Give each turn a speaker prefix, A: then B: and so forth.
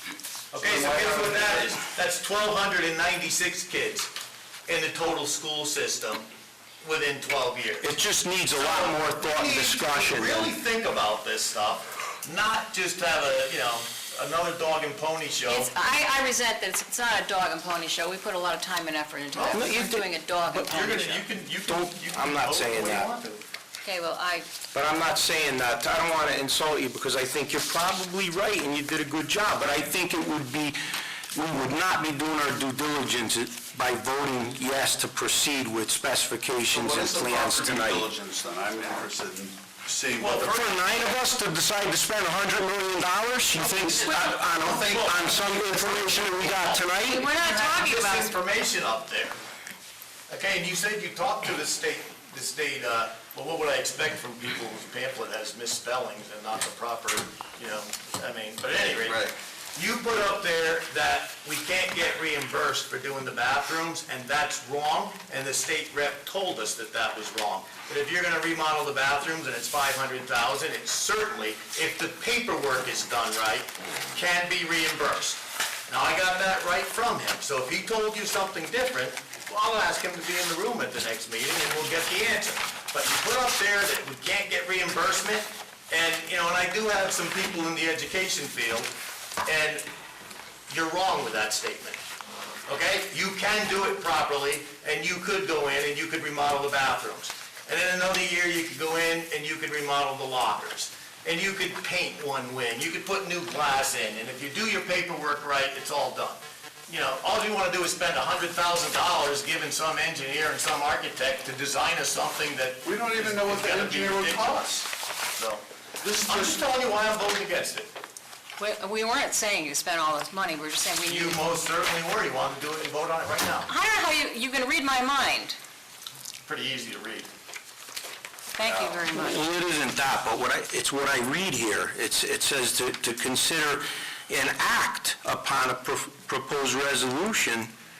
A: Okay, so guess what that is? That's 1,296 kids in the total school system within 12 years.
B: It just needs a lot more thought and discussion
A: Really
B: than,
A: think about this stuff, not just have a, you know, another dog and pony show.
C: It's, I, I resent that it's, it's not a dog and pony show. We put a lot of time and effort into that.
B: No, you
C: We're
B: did-
C: doing a dog and
B: but
A: You're
C: pony
A: gonna,
C: show.
A: you can, you can.
B: Don't-
A: you can
B: I'm not
A: vote the
B: saying
A: way you
B: that.
A: want to.
C: Okay, well, I,
B: but I'm not saying that, I don't want to insult you because I think you're probably right and you did a good job, but I think it would be, we would not be doing our due diligence by voting yes to proceed with specifications and
D: What is the
B: plans
D: proper due
B: tonight.
D: diligence then? I'm interested in seeing
A: Well,
D: what the...
A: first-
B: For nine of us to decide to spend a hundred million dollars, you think, on, on on some information that we got
C: we're
B: tonight?
C: not
A: This
C: talking about,
A: information up there. Okay, and you said you talked to the state, the state, uh, well, what would I expect from people whose pamphlet has misspellings and not the proper, you know, I mean, but at any rate.
D: Right.
A: You put up there that we can't get reimbursed for doing the bathrooms, and that's wrong, and the state rep told us that that was wrong. But if you're gonna remodel the bathrooms and it's five hundred thousand, it certainly, if the paperwork is done right, can be reimbursed. Now, I got that right from him, so if he told you something different, well, I'll ask him to be in the room at the next meeting and we'll get the answer. But you put up there that we can't get reimbursement, and, you know, and I do have some people in the education field and you're wrong with that statement, okay? You can do it properly, and you could go in and you could remodel the bathrooms. And then another year, you could go in and you could remodel the lockers. And you could paint one wing, you could put new glass in, and if you do your paperwork right, it's all done. You know, all you wanna do is spend a hundred thousand dollars giving some engineer and some architect to design us something that.
D: We don't even know what the
A: is gonna be
D: engineer would
A: ridiculous.
D: cost.
A: So,
D: This is
A: I'm just
D: just,
A: telling you why I'm voting against it.
C: we- we weren't saying you spent all this money. We're just saying we
A: You
C: need.
A: most certainly were, you wanted to do it and vote on it right now.
C: I don't know how you, you can read my mind.
A: Pretty easy to read.
C: Thank you very much.
B: Well, it isn't that, but what I, it's what I read here. It's, it says to, to consider an act upon a pro- proposed resolution